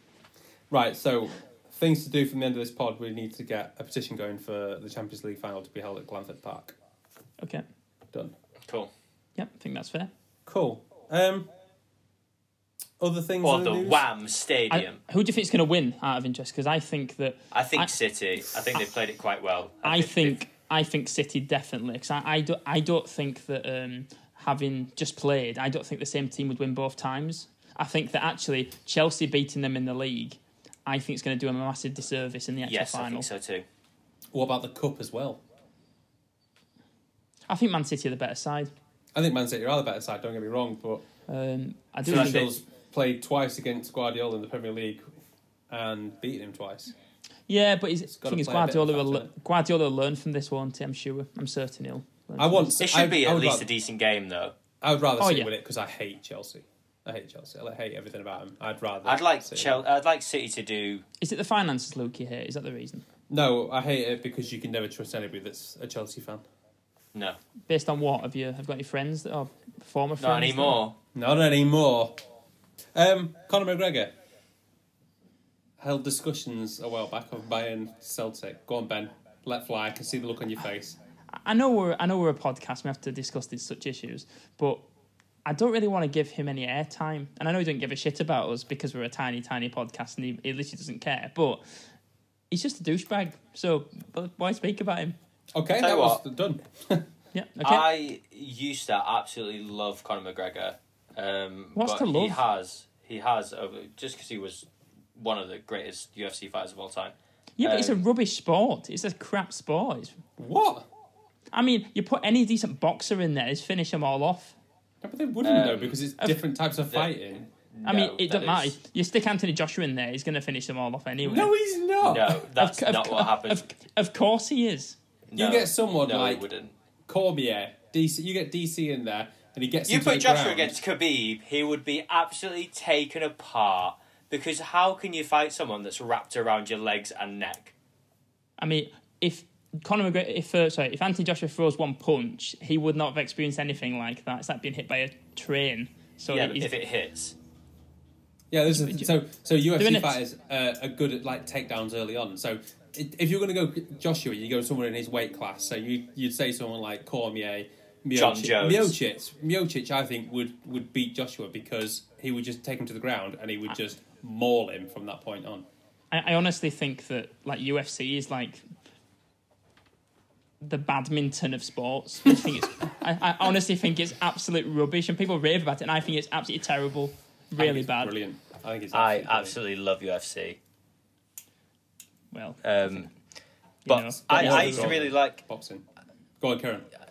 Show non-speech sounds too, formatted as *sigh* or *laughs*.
Right, so things to do from the end of this pod, we need to get a petition going for the Champions League final to be held at Glanford Park. Okay, Done. Cool. yep, I think that's fair. Cool. Um, other things. Or in the news? Wham I- Stadium. who do you think's going to win out of interest? Because I think that I, think I- City. I think they played it quite well. I think I think City definitely because I, I, do, I don't think that um, having just played I don't think the same team would win both times. I think that actually Chelsea beating them in the league, I think it's going to do them a massive disservice in the actual Yes, I final. think so too. What about the cup as well? I think Man City are the better side. I think Man City are the better side. Don't get me wrong, but Um, I do think Tuchel's played twice against Guardiola in the Premier League and beaten him twice. yeah, but he's, gotta thing is play a bit of Guardiola will, factor le- Guardiola will learn from this, won't he? I'm sure. I'm certain he'll. learn I from want. It should I, be I at would least rather, a decent game though. I would rather Oh, City yeah. win it because I hate Chelsea. I hate Chelsea. I hate everything about them. I'd rather. I'd like see- Chelsea. I'd like City to do. Is it the finances, Luke? You hate? Is that the reason? No, I hate it because you can never trust anybody that's a Chelsea fan. No, Based on what? Have you have you got any friends that are former friends? not that- anymore. Not anymore. Um, Conor McGregor held discussions a while back of Bayern Celtic. Go on, Ben. Let fly. I can see the look on your face. I know we're I know we're a podcast. We have to discuss these such issues, but I don't really want to give him any airtime. And I know he doesn't give a shit about us because we're a tiny, tiny podcast, and he, he literally doesn't care. But he's just a douchebag. So but why speak about him? Okay, Tell that you was done. Yeah. Okay. I used to absolutely love Conor McGregor. Um, What's but to love? He has. He has over just because he was one of the greatest UFC fighters of all time. yeah, but it's a um, rubbish sport. It's a crap sport. It's, What? I mean, you put any decent boxer in there, just finish them all off. No, but they wouldn't Um, though because it's of- different types of fighting. I No, mean, it that doesn't matter. is- You stick Anthony Joshua in there, he's going to finish them all off anyway. No, he's Oh. not. *laughs* No, that's Of- of- not what happened. Of, of course he is. You No, get someone no, like it wouldn't. Cormier, DC. You get DC in there, and he gets You into put the Joshua ground. against Khabib, he would be absolutely taken apart because how can you fight someone that's wrapped around your legs and neck? I mean, if Conor McGregor, if uh, sorry, if Anthony Joshua throws one punch, he would not have experienced anything like that. It's like being hit by a train. So yeah, he's- if it hits. Yeah, this is so so Doing UFC it. fighters uh, are good at like takedowns early on. So i- if you're going to go Joshua, you go someone in his weight class. So you you'd say someone like Cormier, Miocic, John Jones. Miocic, Miocic, I think would would beat Joshua because he would just take him to the ground and he would just maul him from that point on. I, I honestly think that like UFC is like the badminton of sports. I think it's. *laughs* I, I honestly think it's absolute rubbish, and people rave about it, and I think it's absolutely terrible, I think really it's bad. Brilliant. I think it's. I brilliant. absolutely love UFC. Well, Um, you but know. I, Yeah, I it's used to wrong. really like boxing. Go on, Karen.